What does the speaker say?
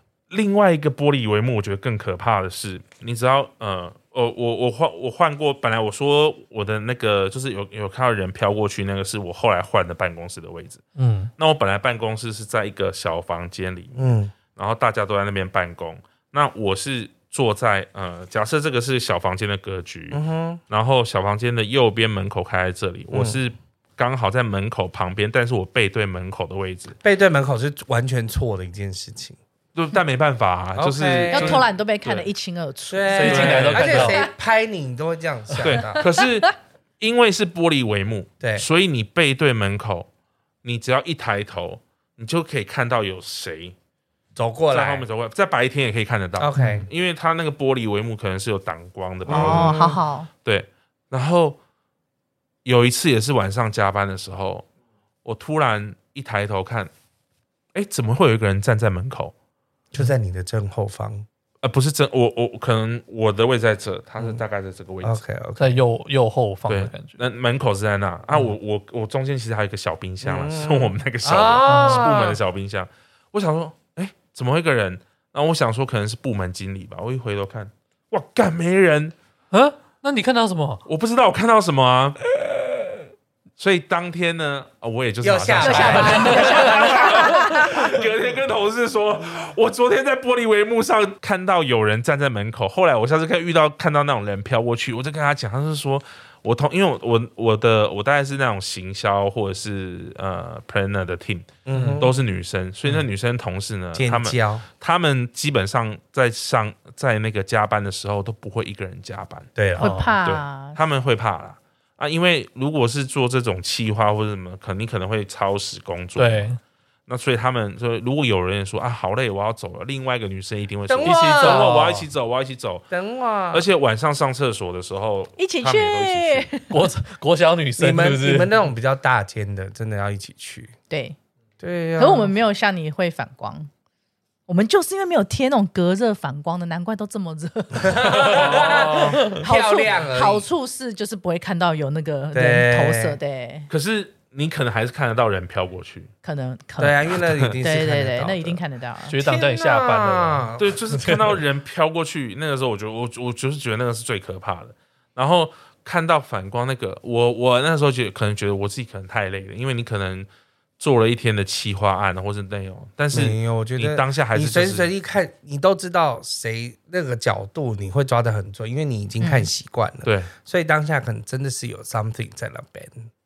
另外一个玻璃帷幕，我觉得更可怕的是，你只要呃，我我我换我换过，本来我说我的那个就是有有看到人飘过去，那个是我后来换的办公室的位置。嗯那我本来办公室是在一个小房间里，嗯，然后大家都在那边办公。那我是坐在呃，假设这个是小房间的格局，嗯哼，嗯然后小房间的右边门口开在这里，我是刚好在门口旁边，但是我背对门口的位置，背对门口是完全错的一件事情。就但没办法、啊， OK 就是对要就是偷懒都被看得一清二楚。对谁进来都而看且到谁拍你，你都会这样想 对到。，可是因为是玻璃帷幕， 对所以你背对门口，你只要一抬头，你就可以看到有谁走过在来后面走过来，在白天也可以看得到。 ，OK，因为它那个玻璃帷幕可能是有挡光的吧，哦，好好，对。然后有一次也是晚上加班的时候，我突然一抬头看，哎，怎么会有一个人站在门口？就在你的正后方。呃，不是真，我我可能我的位置在这，他是大概在这个位置。 OK，OK，在右右后方对的感觉，，那门口是在那啊，我我我中间其实还有一个小冰箱啊，嗯是我们那个小的是部门啊的，小冰箱。我想说，哎，怎么会一个人？然后我想说可能是部门经理吧。我一回头看，哇，干没人， 嗯，那你看到什么？我不知道我看到什么啊。所以当天呢，呃我也就是又马上下来班 了隔天跟同事说，我昨天在玻璃帷幕上看到有人站在门口，后来我下次看遇到看到那种人飘过去，我就跟他讲，他是说。我同，因为我我我的我大概是那种行销或者是呃 planner 的 team，嗯都是女生，所以那女生同事呢，尖她们叫，她们基本上在上在那个加班的时候都不会一个人加班，对会了，怕对啊，他们会怕啦啊，因为如果是做这种企划或者什么，可能你可能会超时工作。对，那所以他们说，如果有人说啊好累，我要走了，另外一个女生一定会说等一我啊起走，我要一起走，我要一起走。等我，而而且晚上上厕所的时候，一起他们也都一起去，去。国国小女生你是们不你们是？那种比较大间的，真的要一起去。对。对呀、啊可是我们没有像你会反光，我们就是因为没有贴那种隔热反光的，难怪都 这么热。好漂处亮而已好处是就是不会看到有那个对人投射，对，可是你可能还是看得到人飘过去，可能可能对啊，因为那一定是对对对看得到那的一定看得到。啊学长叫你下班了啦，天哪对，就是看到人飘过去， 那个时候我觉得我我就是觉得那个是最可怕的。然后看到反光那个，我我那时候觉得可能觉得我自己可能太累了，因为你可能做了一天的企划案啊或是内容，但是没有，我觉得你当下还是你就随时随是地看，你都知道谁那个角度你会抓得很准，因为你已经看习惯了，对，所以当下可能真的是有 something 在那边，